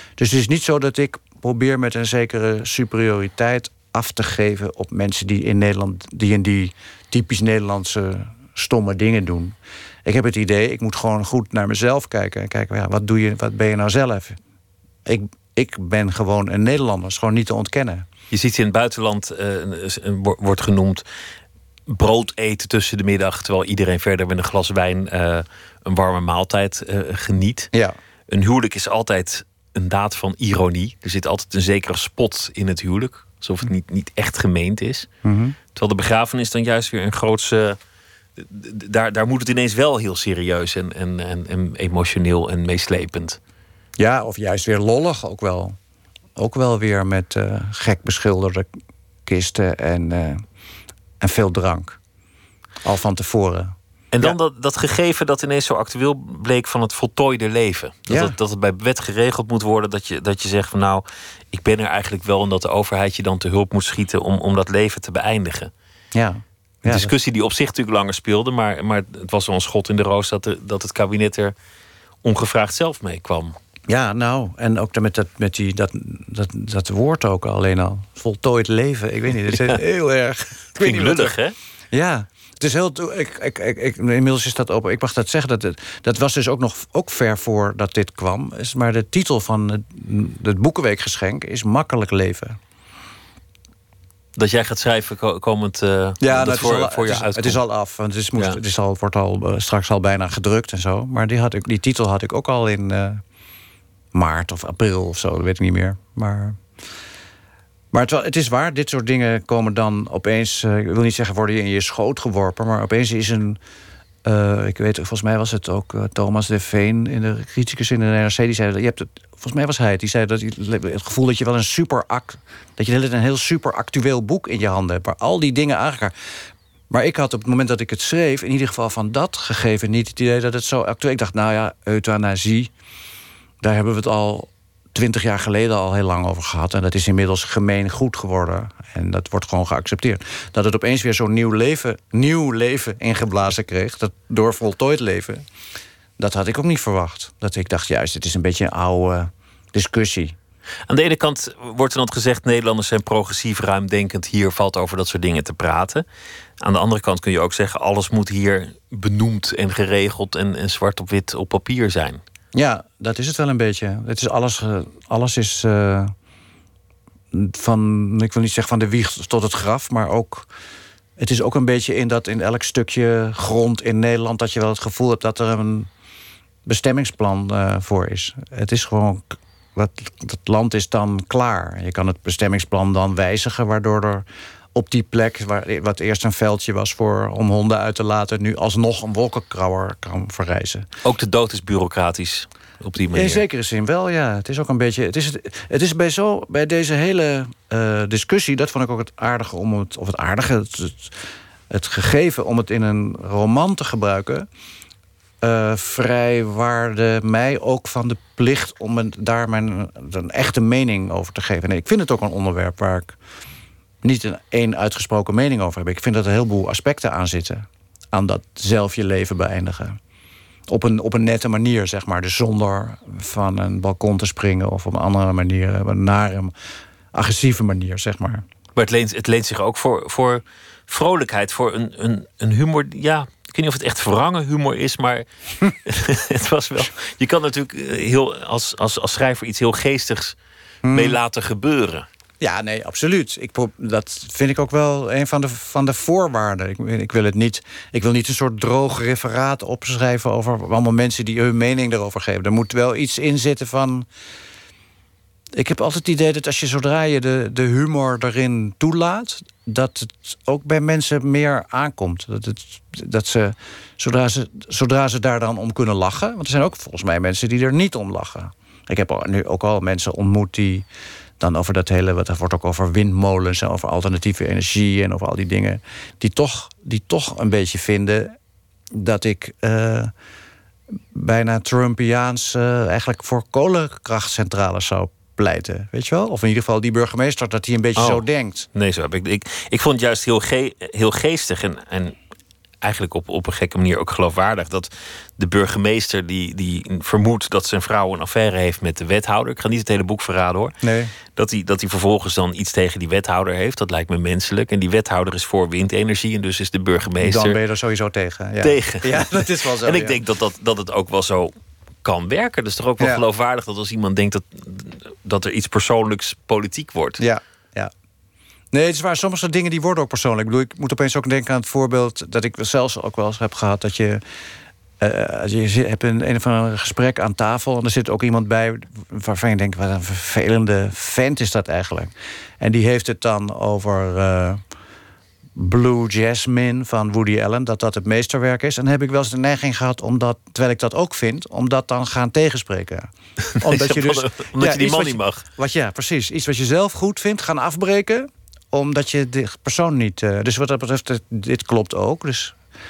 Dus het is niet zo dat ik probeer met een zekere superioriteit af te geven... op mensen die in Nederland, die in die typisch Nederlandse stomme dingen doen. Ik heb het idee, ik moet gewoon goed naar mezelf kijken. En kijken, ja, wat, doe je, wat ben je nou zelf? Ik, ik ben gewoon een Nederlander, dat is gewoon niet te ontkennen. Je ziet in het buitenland, wo- wordt genoemd, brood eten tussen de middag, terwijl iedereen verder met een glas wijn eh, een warme maaltijd eh, geniet. Ja. Een huwelijk is altijd een daad van ironie. Er zit altijd een zekere spot in het huwelijk, alsof het niet, niet echt gemeend is. Mhm. Terwijl de begrafenis dan juist weer een grootse. Daar, daar moet het ineens wel heel serieus en, en, en, en emotioneel en meeslepend. Ja, of juist weer lollig ook wel. Ook wel weer met eh, gek beschilderde kisten en, eh, en veel drank. Al van tevoren. En dan dat, dat gegeven dat ineens zo actueel bleek van het voltooide leven. Dat, Ja. het, dat het bij wet geregeld moet worden. Dat je, dat je zegt van nou, ik ben er eigenlijk wel. En dat de overheid je dan te hulp moet schieten om, om dat leven te beëindigen. Ja. Een Ja, discussie die op zich natuurlijk langer speelde. Maar, maar het was wel een schot in de roos dat, er, dat het kabinet er ongevraagd zelf mee kwam. Ja, nou, en ook met, dat, met die, dat, dat, dat woord ook alleen al. Voltooid leven. Ik weet niet, het is heel erg... Ik lullig, er- hè? Ja, het is heel. Ik, ik, ik, inmiddels is dat open. Ik mag dat zeggen. Dat, het, dat was dus ook nog ook ver voor dat dit kwam. Is- Maar de titel van het, het Boekenweekgeschenk is Makkelijk Leven. Dat jij gaat schrijven ko- komend uh, Ja, dat nou, voor, al, je uitkomt. het is al af. Want het, is, moest, Ja. het is al, wordt al, eh, straks al bijna gedrukt en zo. Maar die, had ik, die titel had ik ook al in eh, maart of april of zo, dat weet ik niet meer. Maar, maar het, het is waar, dit soort dingen komen dan opeens... Uh, ik wil niet zeggen worden in je schoot geworpen... maar opeens is een... Uh, ik weet, volgens mij was het ook uh, Thomas de Veen, in de criticus in de NRC, die zei dat je hebt het, volgens mij was hij die zei dat je, het gevoel dat je wel een super act, dat je een heel super actueel boek in je handen hebt, waar al die dingen aangaan. Maar ik had op het moment dat ik het schreef, in ieder geval van dat gegeven, niet het idee dat het zo actueel. Ik dacht, nou ja, euthanasie, daar hebben we het al twintig jaar geleden al heel lang over gehad. En dat is inmiddels gemeen goed geworden. En dat wordt gewoon geaccepteerd. Dat het opeens weer zo'n nieuw leven, nieuw leven ingeblazen kreeg. Dat door voltooid leven. Dat had ik ook niet verwacht. Dat ik dacht, juist, het is een beetje een oude discussie. Aan de ene kant wordt er dan gezegd: Nederlanders zijn progressief, ruimdenkend. Hier valt over dat soort dingen te praten. Aan de andere kant kun je ook zeggen: alles moet hier benoemd en geregeld en, en zwart op wit op papier zijn. Ja, dat is het wel een beetje. Het is alles, alles is uh, van, ik wil niet zeggen van de wieg tot het graf, maar ook. Het is ook een beetje in dat in elk stukje grond in Nederland dat je wel het gevoel hebt dat er een bestemmingsplan uh, voor is. Het is gewoon. Dat, dat land is dan klaar. Je kan het bestemmingsplan dan wijzigen, waardoor er op die plek, waar, wat eerst een veldje was voor, om honden uit te laten, nu alsnog een wolkenkrauwer kan verrijzen. Ook de dood is bureaucratisch op die manier. In zekere zin wel, ja. Het is ook een beetje. Het is, het is bij, zo, bij deze hele uh, discussie, dat vond ik ook het aardige om het, of het aardige, het, het, het gegeven om het in een roman te gebruiken. Uh, vrijwaarde mij ook van de plicht om een, daar mijn een echte mening over te geven. Nee, ik vind het ook een onderwerp waar ik niet een één uitgesproken mening over heb. Ik vind dat er een heleboel aspecten aan zitten. Aan dat zelf je leven beëindigen. Op een, op een nette manier, zeg maar. Dus zonder van een balkon te springen of op een andere manier, op een nare, agressieve manier, zeg maar. Maar het leent, het leent zich ook voor, voor vrolijkheid, voor een, een, een humor. Ja, ik weet niet of het echt verrangen humor is, maar het was wel. Je kan natuurlijk heel, als, als, als schrijver iets heel geestigs hmm. mee laten gebeuren. Ja, nee, absoluut. Ik, dat vind ik ook wel een van de, van de voorwaarden. Ik, ik, wil het niet, ik wil niet een soort droog referaat opschrijven over allemaal mensen die hun mening erover geven. Er moet wel iets in zitten van. Ik heb altijd het idee dat als je zodra je de, de humor erin toelaat, dat het ook bij mensen meer aankomt. Dat, het, dat ze, zodra ze, zodra ze daar dan om kunnen lachen. Want er zijn ook volgens mij mensen die er niet om lachen. Ik heb nu ook al mensen ontmoet die dan over dat hele, wat er wordt ook over windmolens en over alternatieve energie en over al die dingen, die toch, die toch een beetje vinden dat ik uh, bijna Trumpiaans uh, eigenlijk voor kolenkrachtcentrales zou pleiten. Weet je wel? Of in ieder geval die burgemeester dat hij een beetje oh. zo denkt. Nee, zo heb ik. Ik, ik vond het juist heel, ge heel geestig en, en eigenlijk op, op een gekke manier ook geloofwaardig. Dat de burgemeester die, die vermoedt dat zijn vrouw een affaire heeft met de wethouder. Ik ga niet het hele boek verraden hoor. Nee. Dat hij, dat hij vervolgens dan iets tegen die wethouder heeft. Dat lijkt me menselijk. En die wethouder is voor windenergie. En dus is de burgemeester. Dan ben je er sowieso tegen. Ja. Tegen. Ja, dat is wel zo. en ik denk dat, dat, dat het ook wel zo kan werken. Dus toch ook wel geloofwaardig dat als iemand denkt dat, dat er iets persoonlijks politiek wordt. Ja. Nee, het is waar. Sommige dingen die worden ook persoonlijk. Ik bedoel, ik moet opeens ook denken aan het voorbeeld dat ik zelfs ook wel eens heb gehad dat je. Uh, je hebt een, een of ander gesprek aan tafel en er zit ook iemand bij waarvan je denkt: wat een vervelende vent is dat eigenlijk. En die heeft het dan over. Uh, Blue Jasmine van Woody Allen, dat dat het meesterwerk is. En dan heb ik wel eens de neiging gehad, omdat, terwijl ik dat ook vind, om dat dan gaan tegenspreken. Omdat je dus. omdat je die man niet mag. Wat, ja, precies. Iets wat je zelf goed vindt, gaan afbreken omdat je de persoon niet. Uh, dus wat dat betreft, dit klopt ook. Dus